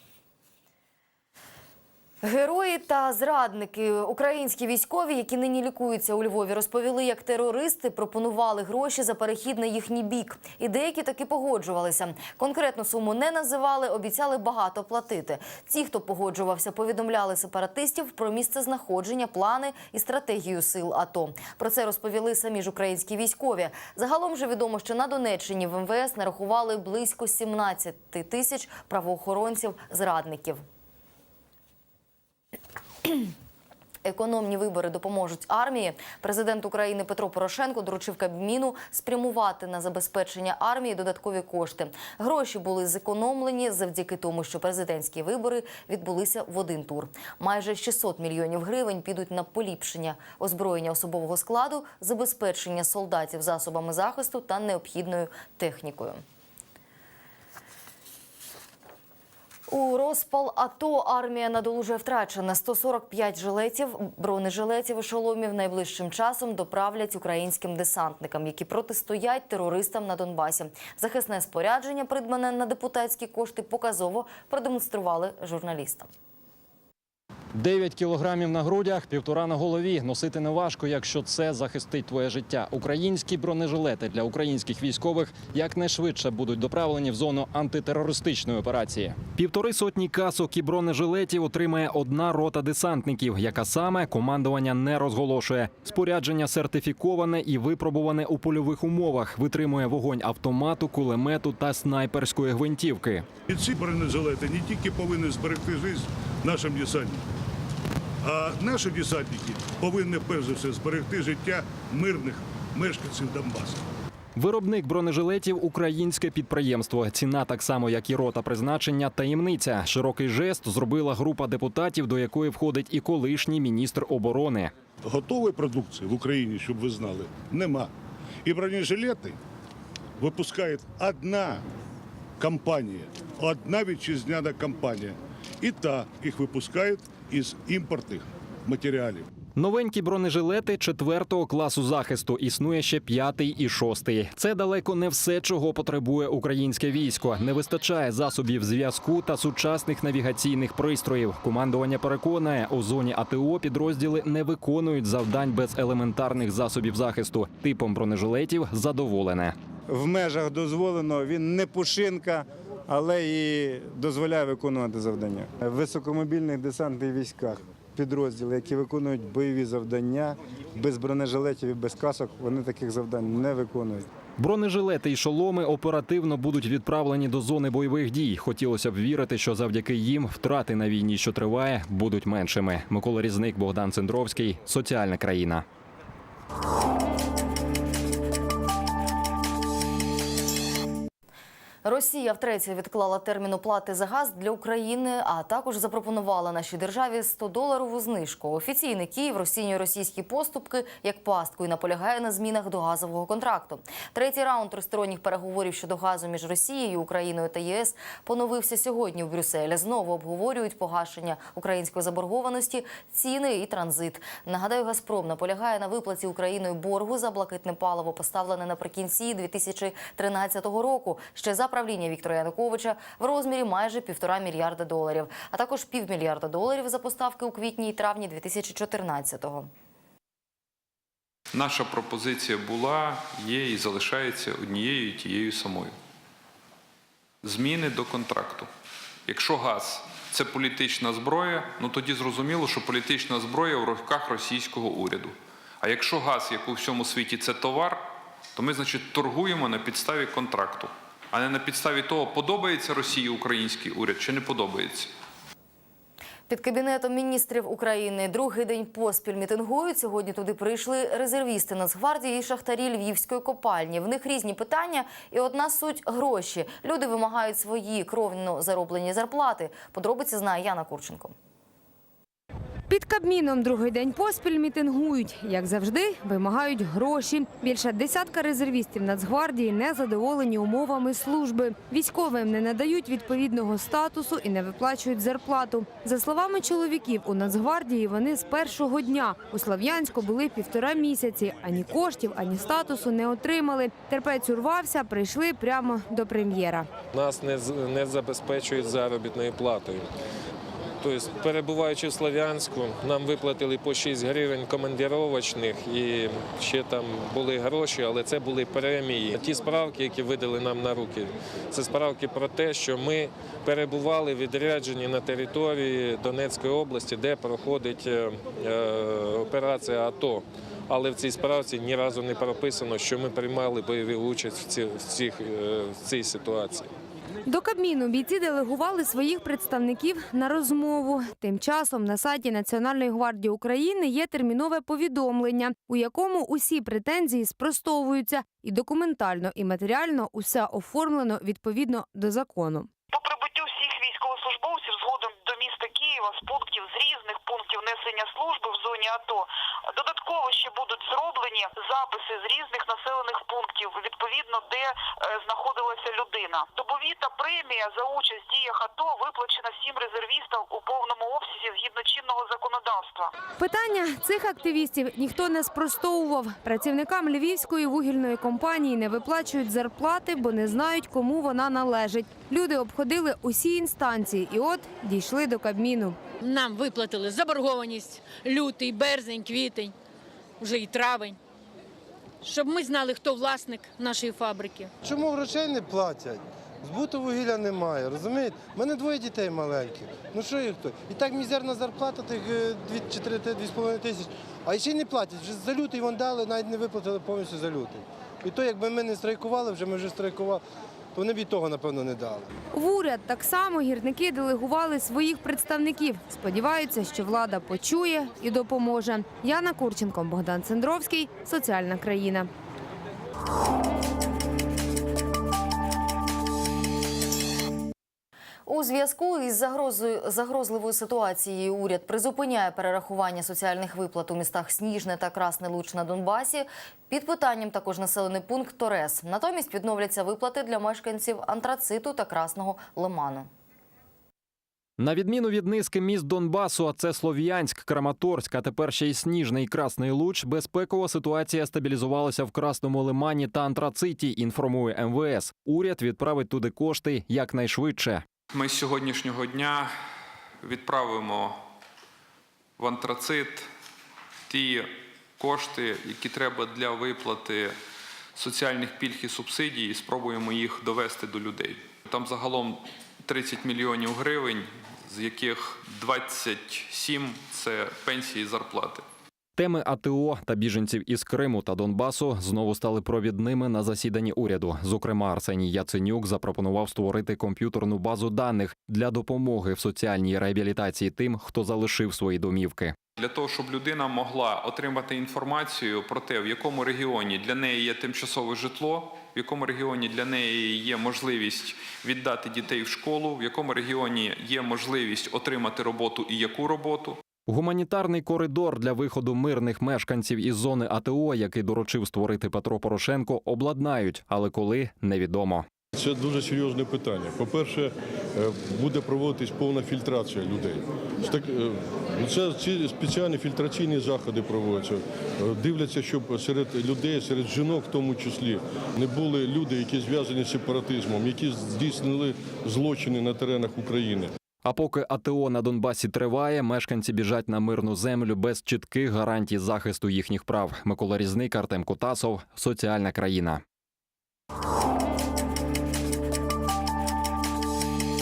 Герої та зрадники, українські військові, які нині лікуються у Львові, розповіли, як терористи пропонували гроші за перехід на їхній бік. І деякі таки погоджувалися. Конкретну суму не називали, обіцяли багато платити. Ті, хто погоджувався, повідомляли сепаратистів про місце знаходження, плани і стратегію сил АТО. Про це розповіли самі ж українські військові. Загалом же відомо, що на Донеччині в МВС нарахували близько 17 тисяч правоохоронців-зрадників. Економні вибори допоможуть армії. Президент України Петро Порошенко доручив Кабміну спрямувати на забезпечення армії додаткові кошти. Гроші були зекономлені завдяки тому, що президентські вибори відбулися в один тур. Майже 600 мільйонів гривень підуть на поліпшення озброєння особового складу, забезпечення солдатів засобами захисту та необхідною технікою. У розпал АТО армія надолужує втрачена 145 жилетів, бронежилетів і шоломів найближчим часом доправлять українським десантникам, які протистоять терористам на Донбасі. Захисне спорядження, придбане на депутатські кошти, показово продемонстрували журналістам. 9 кілограмів на грудях, півтора на голові. Носити не важко, якщо це захистить твоє життя. Українські бронежилети для українських військових якнайшвидше будуть доправлені в зону антитерористичної операції. Півтори сотні касок і бронежилетів отримає одна рота десантників, яка саме командування не розголошує. Спорядження сертифіковане і випробуване у польових умовах. Витримує вогонь автомату, кулемету та снайперської гвинтівки. І ці бронежилети не тільки повинні зберегти життя нашим десантникам, а наші десантники повинні перш за все зберегти життя мирних мешканців Донбасу. Виробник бронежилетів українське підприємство. Ціна так само, як і рота призначення, таємниця. Широкий жест зробила група депутатів, до якої входить і колишній міністр оборони. Готової продукції в Україні, щоб ви знали, нема. І бронежилети выпускает одна компания, одна вітчизняна компания. І та їх випускають із імпортних матеріалів. Новенькі бронежилети четвертого класу захисту існує ще п'ятий і шостий. Це далеко не все, чого потребує українське військо. Не вистачає засобів зв'язку та сучасних навігаційних пристроїв. Командування переконає, у зоні АТО підрозділи не виконують завдань без елементарних засобів захисту. Типом бронежилетів задоволене. в межах дозволеного. Він не пушинка, але і дозволяє виконувати завдання. В високомобільних десантних військах підрозділи, які виконують бойові завдання без бронежилетів і без касок, вони таких завдань не виконують. Бронежилети і шоломи оперативно будуть відправлені до зони бойових дій. Хотілося б вірити, що завдяки їм втрати на війні, що триває, будуть меншими. Микола Різник, Богдан Цендровський, соціальна країна. Росія втретє відклала термін оплати за газ для України, а також запропонувала нашій державі 100 доларову знижку. Офіційний Київ розцінює російські поступки як пастку і наполягає на змінах до газового контракту. Третій раунд тристоронніх переговорів щодо газу між Росією, Україною та ЄС поновився сьогодні в Брюсселі. Знову обговорюють погашення української заборгованості, ціни і транзит. Нагадаю, Газпром наполягає на виплаті Україною боргу за блакитне паливо, поставлене наприкінці 2013 року. Ще за правління Віктора Януковича в розмірі майже півтора мільярда доларів, а також півмільярда доларів за поставки у квітні і травні 2014-го. Наша пропозиція була, є і залишається однією і тією самою. Зміни до контракту. Якщо газ це політична зброя, ну тоді зрозуміло, що політична зброя в руках російського уряду. А якщо газ, як у всьому світі, це товар, то ми, значить, торгуємо на підставі контракту, а не на підставі того, подобається Росії український уряд чи не подобається. Під кабінетом міністрів України другий день поспіль мітингують. Сьогодні туди прийшли резервісти Нацгвардії і шахтарі Львівської копальні. В них різні питання, і одна суть гроші. Люди вимагають свої кровно зароблені зарплати. Подробиці знає Яна Курченко. Під Кабміном другий день поспіль мітингують. Як завжди, вимагають гроші. Більше десятка резервістів Нацгвардії не задоволені умовами служби. Військовим не надають відповідного статусу і не виплачують зарплату. За словами чоловіків, у Нацгвардії вони з першого дня у Слов'янську були півтора місяці. Ані коштів, ані статусу не отримали. Терпець урвався, прийшли прямо до прем'єра. нас не, не забезпечують заробітною платою. Тобто, перебуваючи в Слов'янську, нам виплатили по 6 гривень командировочних і ще там були гроші, але це були премії. Ті справки, які видали нам на руки, це справки про те, що ми перебували відряджені на території Донецької області, де проходить е, е, операція АТО. Але в цій справці ні разу не прописано, що ми приймали бойову участь в, ці, в, цих, е, в цій ситуації. До Кабміну бійці делегували своїх представників на розмову. Тим часом на сайті Національної гвардії України є термінове повідомлення, у якому усі претензії спростовуються, і документально, і матеріально усе оформлено відповідно до закону. По прибуттю всіх військовослужбовців згодом до міста Києва з пунктів з різних пунктів несення служби зоні АТО додатково ще будуть зроблені записи з різних населених пунктів, відповідно де е, знаходилася людина. Добові та премія за участь в діях АТО виплачена всім резервістам у повному обсязі згідно чинного законодавства. Питання цих активістів ніхто не спростовував. Працівникам львівської вугільної компанії не виплачують зарплати, бо не знають, кому вона належить. Люди обходили усі інстанції, і от дійшли до Кабміну. Нам виплатили заборгованість лютий, березень, квітень, вже і травень, щоб ми знали, хто власник нашої фабрики. Чому грошей не платять? Збуту вугілля немає, розумієте? У мене двоє дітей маленьких. Ну що їх то? І так мізерна зарплата, тих 2-4-2,5 тисяч, а ще й не платять. Вже за лютий вон дали, навіть не виплатили повністю за лютий. І то, якби ми не страйкували, вже ми вже страйкували, то вони б і того, напевно, не дали. В уряд так само гірники делегували своїх представників. Сподіваються, що влада почує і допоможе. Яна Курченко, Богдан Цендровський, соціальна країна. У зв'язку із загрозою загрозливою ситуацією уряд призупиняє перерахування соціальних виплат у містах Сніжне та Красне Луч на Донбасі. Під питанням також населений пункт Торес. Натомість відновляться виплати для мешканців Антрациту та Красного Лиману. На відміну від низки міст Донбасу, а це Слов'янськ, Краматорськ, а тепер ще й Сніжний і Красний Луч, безпекова ситуація стабілізувалася в Красному Лимані та Антрациті, інформує МВС. Уряд відправить туди кошти якнайшвидше. Ми з сьогоднішнього дня відправимо в антрацит ті кошти, які треба для виплати соціальних пільг і субсидій, і спробуємо їх довести до людей. Там загалом 30 мільйонів гривень, з яких 27 – це пенсії і зарплати. Теми АТО та біженців із Криму та Донбасу знову стали провідними на засіданні уряду. Зокрема, Арсеній Яценюк запропонував створити комп'ютерну базу даних для допомоги в соціальній реабілітації тим, хто залишив свої домівки. Для того, щоб людина могла отримати інформацію про те, в якому регіоні для неї є тимчасове житло, в якому регіоні для неї є можливість віддати дітей в школу, в якому регіоні є можливість отримати роботу і яку роботу. Гуманітарний коридор для виходу мирних мешканців із зони АТО, який доручив створити Петро Порошенко, обладнають, але коли невідомо. Це дуже серйозне питання. По-перше, е, буде проводитись повна фільтрація людей. Е, ну, Це ці спеціальні фільтраційні заходи проводяться. Е, Дивляться, щоб серед людей, серед жінок в тому числі, не були люди, які зв'язані з сепаратизмом, які здійснили злочини на теренах України. А поки АТО на Донбасі триває, мешканці біжать на мирну землю без чітких гарантій захисту їхніх прав. Микола Різник, Артем Котасов, соціальна країна.